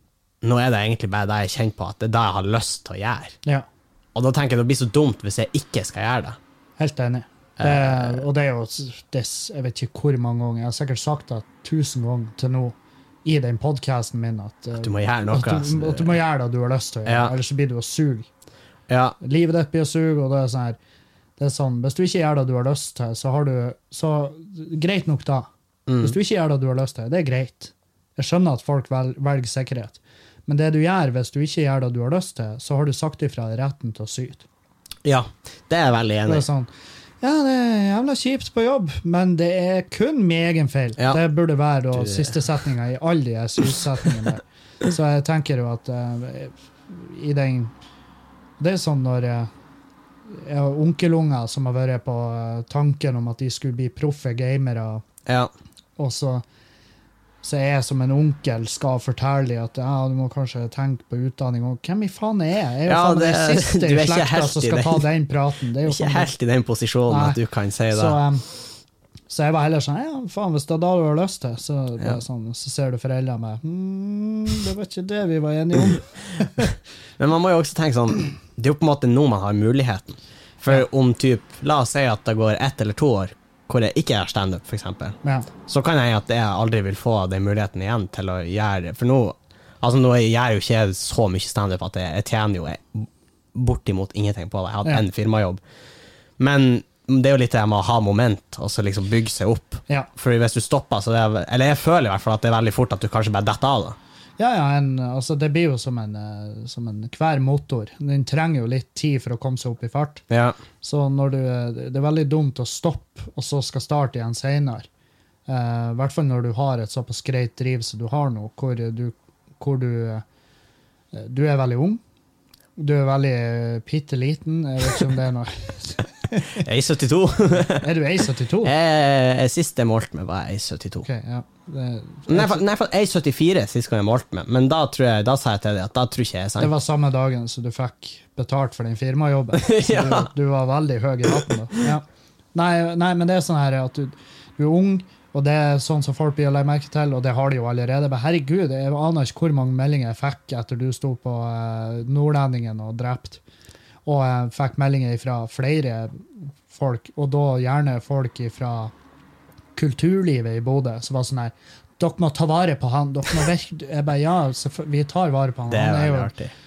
Nå er det egentlig bare det jeg kjenner på, at det er det jeg har lyst til å gjøre. Ja, Og da tenker jeg det blir så dumt hvis jeg ikke skal gjøre det. Helt enig. Det, Eh. og det er jo det, s- Jeg vet ikke hvor mange ganger. Jeg har sikkert sagt det tusen ganger til nå i den podkasten min at, eh, Du må gjøre noe. at, du, som at du må gjøre det du har lyst til å gjøre, Ja. ellers så blir du å suge. Ja, Livet ditt blir å suge, og det er sånn her det er sånn, Hvis du ikke gjør det du har lyst til, så har du så, Greit nok, da. Mm. Hvis du ikke gjør det du har lyst til, det er greit. Jeg skjønner at folk vel, velger sikkerhet. Men det du gjør hvis du ikke gjør det du har lyst til, så har du sagt ifra deg retten til å syte. ja, det er jeg veldig Det enig er i. sånn Ja, det er jævla kjipt på jobb, men det er kun min egen feil. Ja. Det burde være da, Du- siste setninga i alle de sytsetningene. Så jeg tenker jo at eh, i den Det er sånn når eh, jeg har onkelunger som har vært på eh, tanken om at de skulle bli proffe gamere, Ja. og så så jeg som en onkel skal fortelle dem at ja, du må kanskje tenke på utdanning. Og hvem i faen er jeg? Jeg er jo Ja, faen meg det- den siste du er i ikke slekta helt som i skal den. ta den praten. Det er jo Ikke faen meg helt i den posisjonen Nei. at du kan si det. så, um, så jeg var heller sånn Ja, faen, hvis det er da du har lyst til, så, bare Ja. sånn, så ser du foreldrene meg «Hmm, Det var ikke det vi var enige om. Men man må jo også tenke sånn Det er jo på en måte nå man har muligheten. For om typ, La oss si at det går ett eller to år hvor jeg ikke gjør standup, f.eks. Ja. Så kan jeg at jeg aldri vil få den muligheten igjen til å gjøre det. For nå Altså nå jeg gjør jo ikke jeg så mye standup at jeg, jeg tjener jo jeg, bortimot ingenting på det. Jeg hadde Ja. én firmajobb. Men det er jo litt det med å ha moment, og så liksom bygge seg opp. Ja. For hvis du stopper, så det er, Eller jeg føler i hvert fall at det er veldig fort at du kanskje bare detter av, da. ja, ja, en, altså det blir jo som en, eh, som en hver motor. Den trenger jo litt tid for å komme seg opp i fart. Ja. Så når du, eh, det er veldig dumt å stoppe, og så skal starte igjen senere. Eh, I hvert fall når du har et såpass greit driv som du har nå, hvor du, hvor du eh, Du er veldig ung. Du er veldig eh, bitte liten. Jeg vet ikke om det er noe Jeg er 72. Er du A72? Jeg, jeg, Eh, sist jeg målte meg, var jeg 72. Ok, ja. Det, Nei, for, nei, for jeg er 74 sist gang jeg målte meg, men da, tror jeg, da sa jeg til deg at da tror ikke jeg er det sant. var samme dagen som du fikk betalt for den firmajobben. Så Ja. du, du var veldig høy i hatten da. Ja. Nei, nei, men det er sånn her at du, du er ung, og det er sånn som folk blir å legge merke til, og det har de jo allerede. Men herregud, jeg aner ikke hvor mange meldinger jeg fikk etter du sto på eh, Nordlendingen og drept. Og jeg fikk meldinger fra flere folk, og da gjerne folk fra kulturlivet i Bodø, som var sånn her Dere må ta vare på han. Dere må virke Jeg bare ja, selvfø- vi tar vare på han. Det er han, er veldig jo, artig.